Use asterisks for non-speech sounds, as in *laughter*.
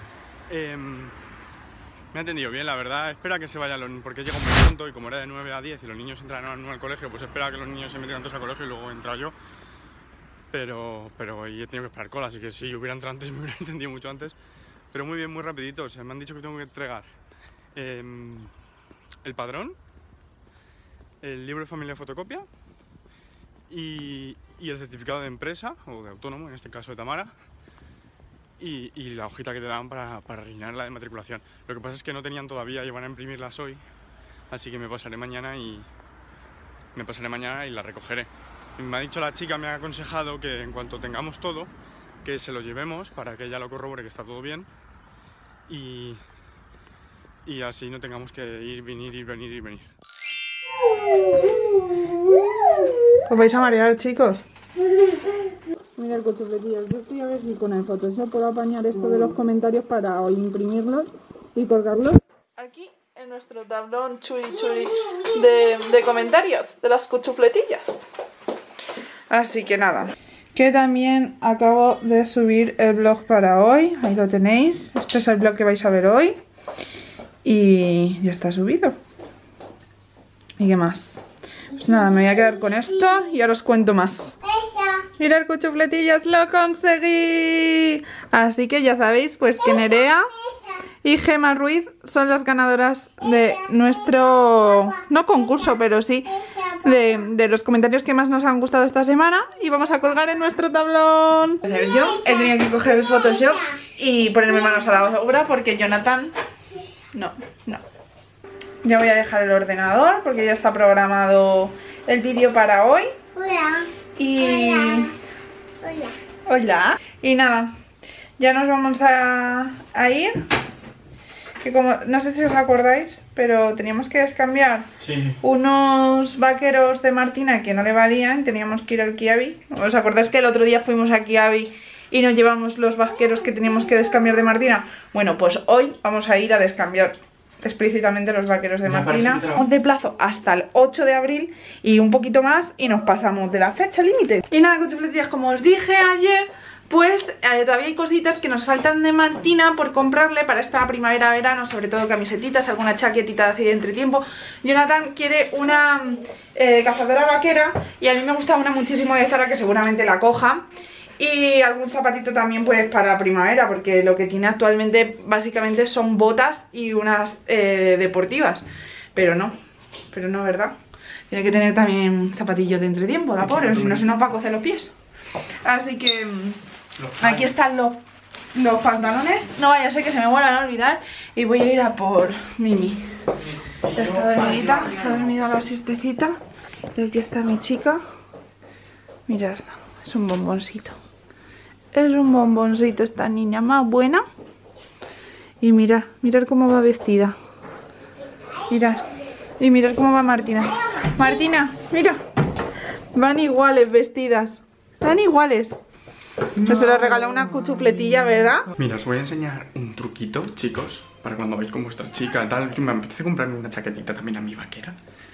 Em, me ha entendido bien, la verdad. Espera que se vaya, porque llego muy pronto y como era de 9 a 10 y los niños entran a las 9 al colegio, pues espera que los niños se metan todos al colegio y luego entra yo. Pero, pero he tenido que esperar cola, así que si hubiera entrado antes *laughs* me hubiera entendido mucho antes. Pero muy bien, muy rapidito. Me han dicho que tengo que entregar em, el padrón, el libro de familia fotocopia y, el certificado de empresa, o de autónomo, en este caso de Tamara, y, la hojita que te dan para, para, rellenar la de matriculación. Lo que pasa es que no tenían todavía y van a imprimirlas hoy, así que me pasaré mañana y me pasaré mañana y la recogeré. Me ha dicho la chica, me ha aconsejado que en cuanto tengamos todo, que se lo llevemos para que ella lo corrobore que está todo bien y, y así no tengamos que ir, venir, ir, venir, ir, venir. ¿Os vais a marear, chicos? Mira el coche Yo estoy a ver si con el Photoshop puedo apañar esto de los comentarios para imprimirlos y colgarlos. Aquí en nuestro tablón churi churi de, de comentarios de las cuchufletillas. Así que nada. Que también acabo de subir el blog para hoy. Ahí lo tenéis. Este es el blog que vais a ver hoy. Y ya está subido. ¿Y qué más? Pues nada, me voy a quedar con esto y ahora os cuento más. Mirad, cuchufletillas, lo conseguí. Así que ya sabéis, pues que Nerea y Gema Ruiz son las ganadoras de nuestro, no concurso, pero sí, de, los comentarios que más nos han gustado esta semana y vamos a colgar en nuestro tablón. Yo he tenido que coger el Photoshop y ponerme manos a la obra porque Jonathan... No, no. Ya voy a dejar el ordenador porque ya está programado el vídeo para hoy. Hola. Y... Hola. Hola. Y nada, ya nos vamos a, ir. Que como, no sé si os acordáis, pero teníamos que descambiar unos vaqueros de Martina que no le valían. Teníamos que ir al Kiabi. ¿Os acordáis que el otro día fuimos a Kiabi y nos llevamos los vaqueros que teníamos que descambiar de Martina? Bueno, pues hoy vamos a ir a descambiar explícitamente los vaqueros de Martina. De plazo hasta el 8 de abril y un poquito más y nos pasamos de la fecha límite. Y nada, cuchufletillas, como os dije ayer, pues eh, todavía hay cositas que nos faltan de Martina por comprarle para esta primavera-verano, sobre todo camisetitas, alguna chaquetita así de entretiempo. Jonathan quiere una eh, cazadora vaquera y a mí me gusta una muchísimo de Zara que seguramente la coja. Y algún zapatito también pues para primavera Porque lo que tiene actualmente básicamente son botas y unas eh, deportivas. Pero no, pero no, ¿verdad? Tiene que tener también zapatillos de entretiempo, la pobre, si no se nos va a cocer los pies. Así que mm, aquí están los, los pantalones. No vaya a ser que se me vuelvan a olvidar Y voy a ir a por Mimi. Está dormidita, está dormida la siestecita. Y aquí está mi chica. Mirad, es un bomboncito es un bomboncito esta niña, más buena. Y mirar, mirar cómo va vestida. Mirar. Y mirar cómo va Martina. Martina, mira. Van iguales vestidas. Van iguales. Se le regaló una cuchufletilla, ¿verdad? Mira, os voy a enseñar un truquito, chicos, para cuando vais con vuestra chica tal. Yo me apetece comprarme una chaquetita también a mi vaquera.